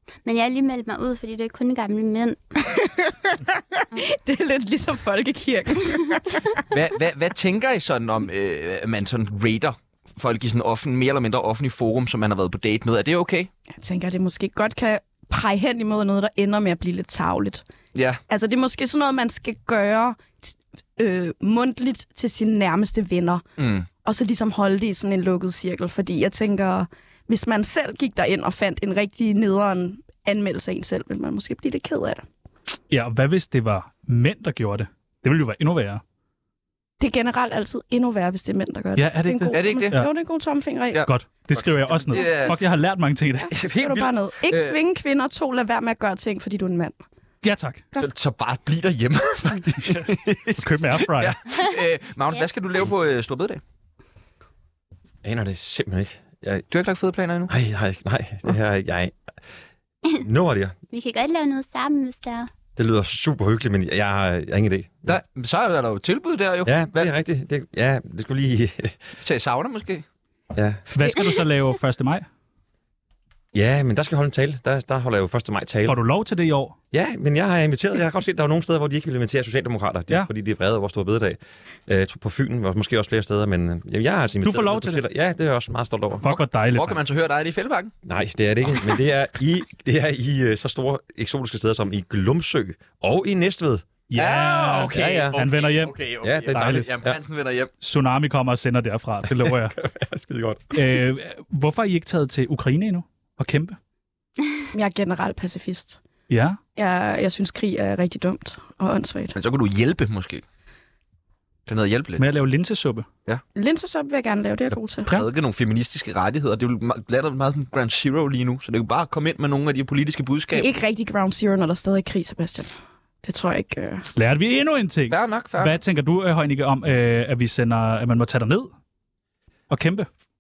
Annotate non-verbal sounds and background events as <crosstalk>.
Men jeg har lige meldt mig ud, fordi det er kun gamle mænd. Det er lidt ligesom folkekirken. Hvad, hvad, hvad tænker I sådan om, øh, at man sådan rater folk i sådan offen, mere eller mindre offentlig forum, som man har været på date med? Er det okay? Jeg tænker, at det måske godt kan pege hen imod noget, der ender med at blive lidt tavligt. Ja. Altså, det er måske sådan noget, man skal gøre t- øh, mundtligt til sine nærmeste venner. Mm. <laughs> og så ligesom holde det i sådan en lukket cirkel, fordi jeg tænker, hvis man selv gik derind og fandt en rigtig nederen anmeldelse af en selv, ville man måske blive lidt ked af det. Ja, og hvad hvis det var mænd, der gjorde det? Det ville jo være endnu værre. Det er generelt altid endnu værre, hvis det er mænd, der gør det. Ja, er det ikke en det? god Er det ikke det? tomme- Jo, det er en god tommelfingerregel. Ja. Ja. Godt. Det skriver jeg også ned. Det er- Fuck, jeg har lært mange ting i dag. Gør du bare noget. Ikke Øh. tvinge kvinder. To, lad være med at gøre ting, fordi du er en mand. Ja, tak. Så, så bare bliv derhjemme, <laughs> faktisk. Køb med airfryer. Ja. øh, Magnus, hvad skal du lave på øh, Storbededag? aner det simpelthen ikke. Jeg, Du har ikke lagt fede planer endnu? nej, jeg, har ikke- nej, det her er ikke... Jeg, no idea. Vi kan godt lave noget sammen, hvis der er. Det lyder super hyggeligt, men jeg, jeg, har, jeg har ingen idé. Der, så er der jo et tilbud der jo. Ja, Hvad? det er rigtigt. Det, ja, det skulle lige... Tag sauna måske? ja. Hvad skal du så lave 1. maj? ja, men der skal jeg holde en tale. Der, der holder jeg jo 1. maj tale. Får du lov til det i år? Ja, men jeg har inviteret. Jeg har godt set, at der er nogle steder, hvor de ikke vil invitere socialdemokrater, de, Ja. ja. fordi de er vrede over store bededag. Øh, på Fyn, og måske også flere steder, men øh, jamen, jeg har altså inviteret. får lov dem, til der fortæller- Ja, det er jeg også meget stolt over. Fuck, hvor dejligt. Hvor kan man så høre dig? Er det i Fældebakken? Nej, det er det ikke, men det er i, det er i øh, så store eksotiske steder som i Glumsø og i Næstved. Ja, Ja, ja. Han vender hjem. Okay, Ja, det er dejligt. Jamen, Ja. Hansen vender hjem. Tsunami kommer og sender derfra, det lover <laughs> jeg. Skide godt. øh, hvorfor er I ikke taget til Ukraine endnu og kæmpe? Jeg er generelt pacifist. Ja, Jeg, jeg synes, krig er rigtig dumt og åndssvagt. Men så kunne du hjælpe, måske. Den havde hjælpe lidt. med at lave linsesuppe. Linsesuppe vil jeg gerne lave, det er jeg god til. prædike nogle feministiske rettigheder. Det er jo ma- landet meget sådan ground zero lige nu, så det kan bare komme ind med nogle af de politiske budskaber. Det er ikke rigtig ground zero, når der stadig er krig, Sebastian. Det tror jeg ikke. Øh... Lærte vi endnu en ting. Fair nok, fair. Hvad tænker du, øh, Heunicke, om, øh, at vi sender, at man må tage dig ned og kæmpe?